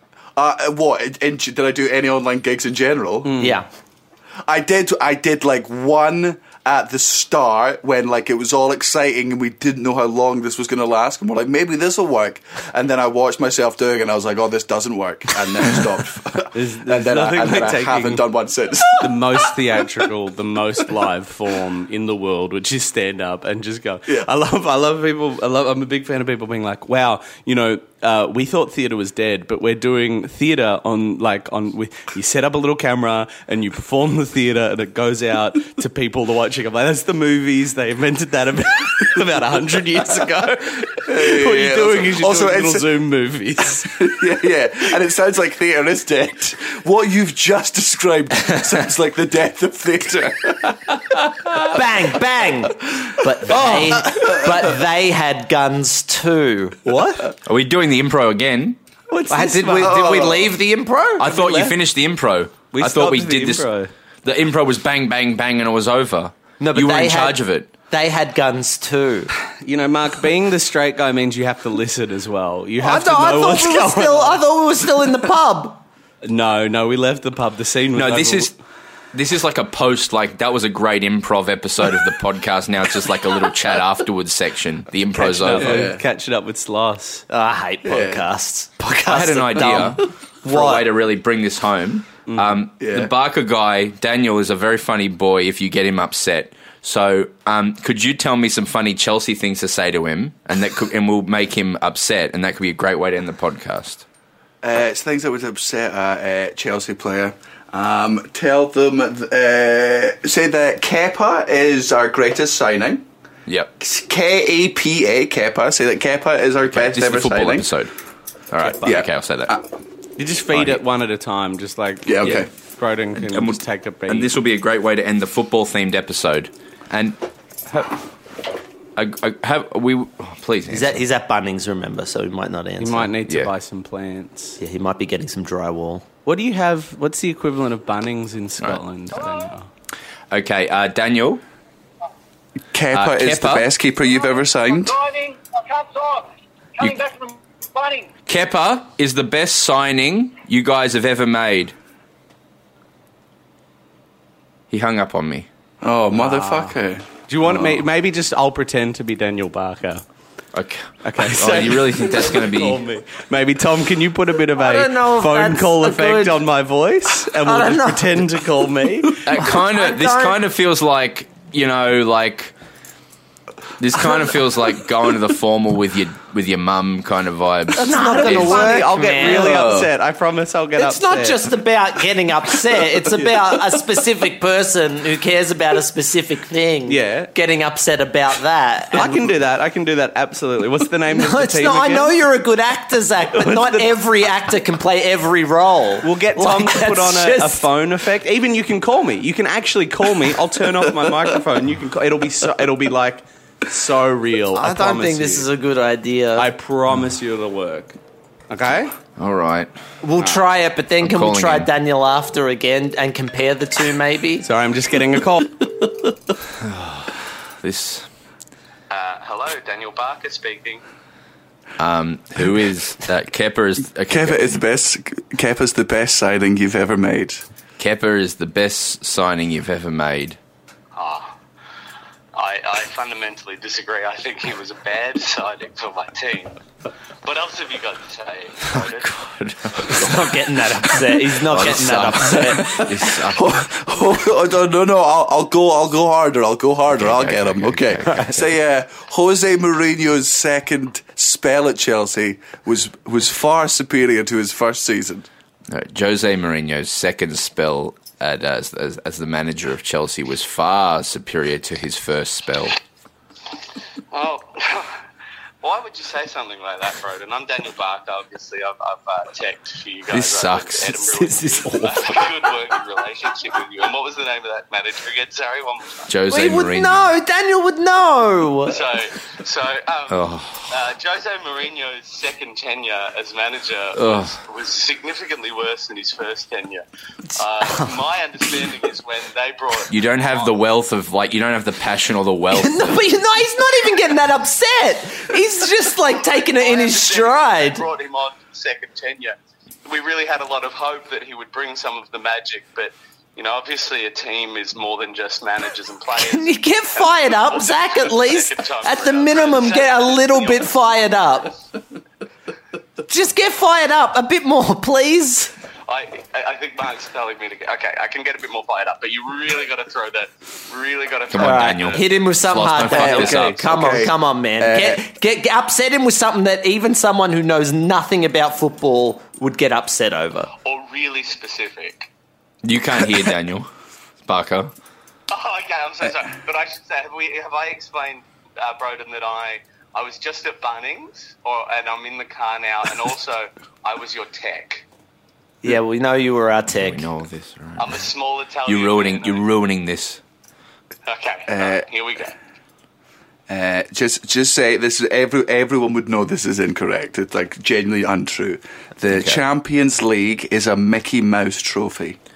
Uh, uh, what? in- in- did I do any online gigs in general? Hmm. Yeah. I did. I did like one at the start when like it was all exciting and we didn't know how long this was going to last and we're like maybe this will work and then I watched myself doing it and I was like oh this doesn't work and then I stopped and then, I, nothing and then like I haven't taking- done one since the most theatrical, the most live form in the world, which is stand up and just go. I love, I love people. I love. I'm a big fan of people being like, "Wow, you know, uh, we thought theater was dead, but we're doing theater on like on. We, you set up a little camera and you perform the theater, and it goes out to people to watching. I'm like, that's the movies they invented that about about hundred years ago. yeah, what you're yeah, doing that's- is you're also, doing it's- little Zoom movies. yeah yeah and it sounds like theatre is dead what you've just described sounds like the death of theatre bang, bang. But they, but they had guns too. What? Are we doing the impro again? Uh, What's I- this did, we, about? did we leave the impro? I thought you Oh. left? finished the impro. I thought we did this. The impro was bang, bang, bang, and it was over. No, but you were they in charge had- of it. They had guns too. You know, Mark, being the straight guy means you have to listen as well. You have I, thought- I to know thought what's we going were still. I thought we were still in the pub. No, no, we left the pub. The scene was No, this over- is this is like a post. Like that was a great improv episode of the podcast. Now it's just like a little chat afterwards section. The impro's catching up, over. with- catching up with Sloss. I Ah. hate podcasts. I had an idea for a way to really bring this home. Um, The Barker guy, Daniel, is a very funny boy if you get him upset. So, um, could you tell me some funny Chelsea things to say to him, and that could, and we'll make him upset, and that could be a great way to end the podcast. Uh, it's things that would upset a uh, Chelsea player. Um, tell them, th- uh, say that Kepa is our greatest signing. Yep. K E P A Kepa. Say that Kepa is our best this is ever the football signing. episode. All right. Yeah. Okay, I'll say that. You just feed it one at a time, just like Yeah, okay. Broden can we'll- just take a beat. and this will be a great way to end the football themed episode. And I, I have we oh, please. He's at, he's at Bunnings, remember, so he might not answer. you might need to buy some plants. Yeah, he might be getting some drywall. What do you have? What's the equivalent of Bunnings in Scotland? Okay, uh, Daniel. Kepa Uh, is the Kepa. best keeper you've Oh ever signed. Signing, I can't talk. Coming You- back from Bunnings. Keppa is the best signing you guys have ever made. He hung up on me. Oh, motherfucker. Do you want Oh. may maybe just I'll pretend to be Daniel Barker? Okay. Okay. Oh, So you really think that's gonna be- Oh, Call me. Maybe Tom? Can you put a bit of a don't know if phone that's call a effect good- on my voice, and we'll I don't just know. pretend to call me? That kind of this kind of feels like you know like this kind of feels like going to the formal with your with your mum kind of vibes. That's not gonna It's- work, I'll get man. really upset. I promise I'll get it's upset. not just about getting upset. It's about a specific person who cares about a specific thing. Yeah. getting upset about that. I can do that. I can do that absolutely. What's the name of No, the it's team? not. I again? know you're a good actor, Zach, but not every actor can play every role. We'll get Tom to put on a, a phone effect. Even you can call me. You can actually call me. I'll turn off my microphone. You can. Call, it'll be so, it'll be like So real. I I, don't think this is a good idea. I promise you it'll work. Okay? All right. We'll try it, but then I'm can we calling try him. Daniel after again and compare the two, maybe? Sorry, I'm just getting a call. This. Uh, hello, Daniel Barker speaking. Um, who is that? Kepper is. Kepa is the best. Kepa's the best signing you've ever made. Kepper is the best signing you've ever made. Ah, I, I fundamentally disagree. I think he was a bad signing for my team. What else have you got to say? Croydon? He's not getting that upset. He's not Oh, getting this that upset. Oh, oh, no, no, no! I'll, I'll go. I'll go harder. I'll go harder. I'll get him. Okay. Say, uh, Jose Mourinho's second spell at Chelsea was was far superior to his first season. No, Jose Mourinho's second spell at, as, as, as the manager of Chelsea was far superior to his first spell. Well, why would you say something like that, Broden? I'm Daniel Barker. Obviously, I've, I've uh, checked for you guys. This I sucks. had a This- really- this is I had awful. a good working relationship with you. And what was the name of that manager again? Sorry, one more time. Jose we would Mourinho. know. Daniel would know. So, so um, Oh. uh, Jose Mourinho's second tenure as manager was, Ugh. was significantly worse than his first tenure. Uh, my understanding is when they brought You don't have the wealth of, like, you don't have the passion or the wealth. No, but you know, he's not even getting that upset. He's just like taking it in his stride. brought him on for the second tenure. We really had a lot of hope that he would bring some of the magic, but you know, obviously, a team is more than just managers and players. You get fired up, Zach, at least. At the minimum, get a little bit fired up. Just get fired up a bit more, please. I, I I think Mark's telling me to get okay. I can get a bit more fired up, but you really got to throw that. Really got to throw that- Hit him with something Floss, hard don't fuck there. this Okay, up. Come Okay. on, come on, man. Uh, get, get, get upset him with something that even someone who knows nothing about football would get upset over. or really specific. You can't hear Daniel Barker. Oh, okay, I'm Uh, so sorry. But I should say, have we have I explained, uh, Broden, that I I was just at Bunnings, or and I'm in the car now, and also I was your tech. Yeah, we know you were our tech. We know this, right? I'm a small Italian. You're ruining. You're ruining this. Okay, Uh, here we go. Uh, just, just say this. is- Every, everyone would know this is incorrect. It's like genuinely untrue. The Champions League is a Mickey Mouse trophy.